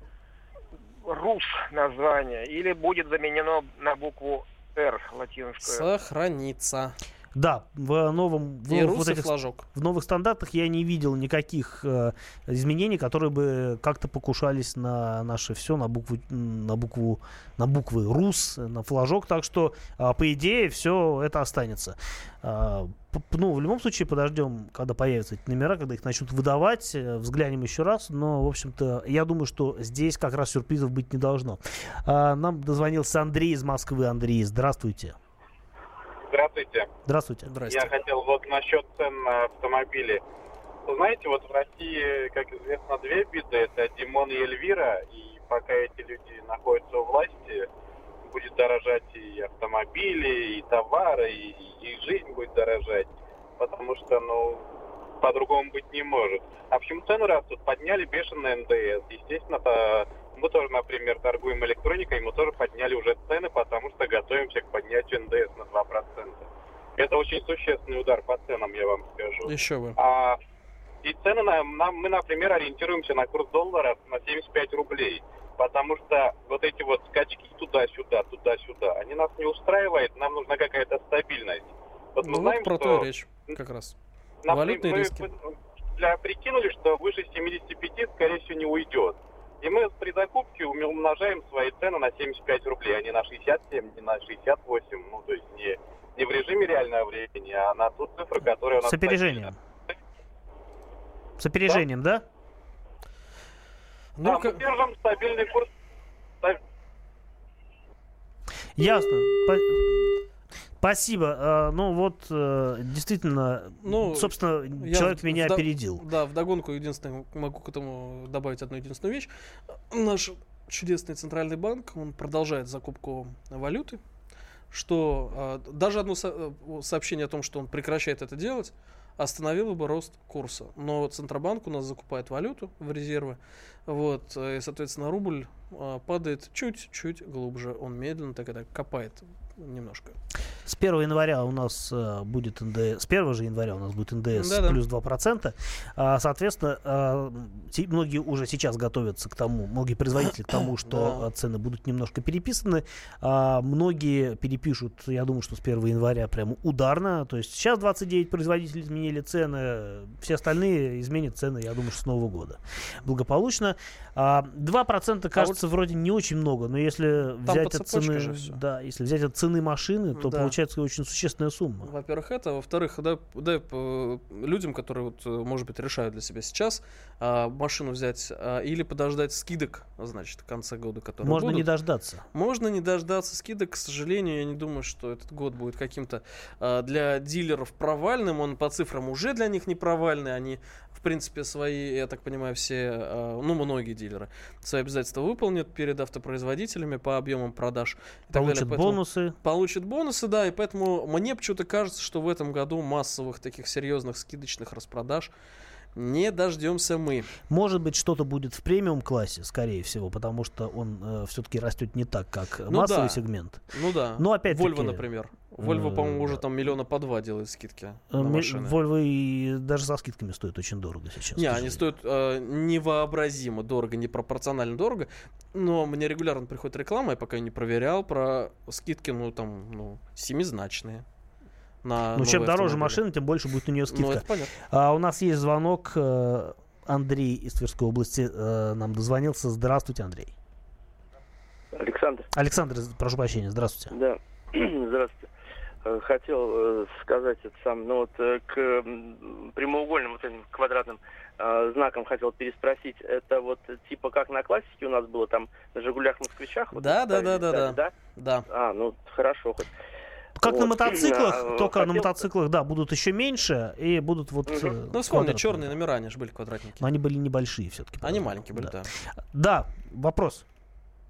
РУС название или будет заменено на букву Р латинскую? Сохранится. Да, в новом в И вот этих флажок. В новых стандартах я не видел никаких э, изменений, которые бы как-то покушались на наше все, на букву, на букву, на буквы РУС, на флажок, так что а, по идее все это останется. П- ну, в любом случае подождем, когда появятся эти номера, когда их начнут выдавать, э, взглянем еще раз, но, в общем-то, я думаю, что здесь как раз сюрпризов быть не должно. А, нам дозвонился Андрей из Москвы. Андрей, здравствуйте. Здравствуйте. Здравствуйте. Здрасте. Я хотел вот насчет цен на автомобили. Вы знаете, вот в России, как известно, две беды. Это Димон и Эльвира. И пока эти люди находятся у власти, будет дорожать и автомобили, и товары, и, и жизнь будет дорожать. Потому что, ну, по-другому быть не может. А почему цены растут? Подняли бешеный НДС. Естественно, по- мы тоже, например, торгуем электроникой, мы тоже подняли уже цены, потому что готовимся к поднятию НДС на 2%. Это очень существенный удар по ценам, я вам скажу. Еще бы. А, и цены нам, нам, мы, например, ориентируемся на курс доллара на 75 рублей. Потому что вот эти вот скачки туда-сюда, туда-сюда, они нас не устраивают, нам нужна какая-то стабильность. Вот мы Ну, знаем, вот про что то речь, как раз. Валютные мы- риски. мы для, прикинули, что выше 75, скорее всего, не уйдет. И мы при закупке умножаем свои цены на 75 рублей, а не на 67, не на 68. Ну, то есть не, не в режиме реального времени, а на ту цифру, которая у нас... С опережением. С опережением, да? Ну, Да, мы держим стабильный курс. Ясно. Спасибо. А, Ну вот, э, действительно, Ну, собственно, человек в- меня вда- опередил. Да, вдогонку единственное, могу к этому добавить одну единственную вещь. Наш чудесный центральный банк, он продолжает закупку валюты, что а, даже одно со- э, сообщение о том, что он прекращает это делать, остановило бы рост курса. Но Центробанк у нас закупает валюту в резервы, вот, э, и, соответственно, рубль падает чуть-чуть глубже, он медленно так это копает немножко. С 1 января у нас э, будет НДС, с 1 же января у нас будет НДС Да-да. плюс 2%. А, соответственно, а, многие уже сейчас готовятся к тому, многие производители к тому, что Да. а, цены будут немножко переписаны. А, многие перепишут, я думаю, что с 1 января прямо ударно. То есть сейчас 29 производителей изменили цены, все остальные изменят цены, я думаю, что с Нового года. Благополучно. А, 2% кажется вроде не очень много, но если Там взять от цены, да, если взять от цены машины, то Да. получается очень существенная сумма. Во-первых, это. Во-вторых, да, дай э, людям, которые, вот, э, может быть, решают для себя сейчас а, машину взять а, или подождать скидок, значит, в конце года, которые Можно не будут. дождаться. Можно не дождаться скидок. К сожалению, я не думаю, что этот год будет каким-то а, для дилеров провальным. Он по цифрам уже для них не провальный. Они, в принципе, свои, я так понимаю, все, а, ну, многие дилеры свои обязательства выполнят перед автопроизводителями по объемам продаж. и так далее. Получат Поэтому- бонусы. получит бонусы, да, и поэтому мне почему-то кажется, что в этом году массовых таких серьезных скидочных распродаж не дождемся мы. Может быть, что-то будет в премиум классе, скорее всего, потому что он все-таки растет не так, как Ну массовый да. сегмент. Ну да. Но опять-таки, Volvo, например. Volvo, э, по-моему, уже там миллиона по два делает скидки Э, на машины. Volvo и даже со скидками стоят очень дорого сейчас. Не, они стоят э, невообразимо дорого, непропорционально дорого. Но мне регулярно приходит реклама, я пока не проверял, про скидки, ну, там, ну, семизначные. На Ну, чем дороже автомобили. машина, тем больше будет у нее Ну, скидка. это понятно. А, у нас есть звонок. э, Андрей из Тверской области э, нам дозвонился. Здравствуйте, Андрей. Александр, Александр, прошу прощения, здравствуйте. да, здравствуйте. э, хотел э, сказать это сам, ну вот к прямоугольным вот этим квадратным э, знаком хотел переспросить. Это вот типа как на классике у нас было там на Жигулях Москвичах? вот Да, да, да, ставили, да, да? Да. А, ну хорошо хоть. Как на Вот. мотоциклах, А, только на хотел- мотоциклах, да, будут еще меньше и будут вот... Мгм. э, Ну, вспомни, черные номера, они же были квадратники. Но они были небольшие все-таки. Они маленькие были, да. Да, вопрос.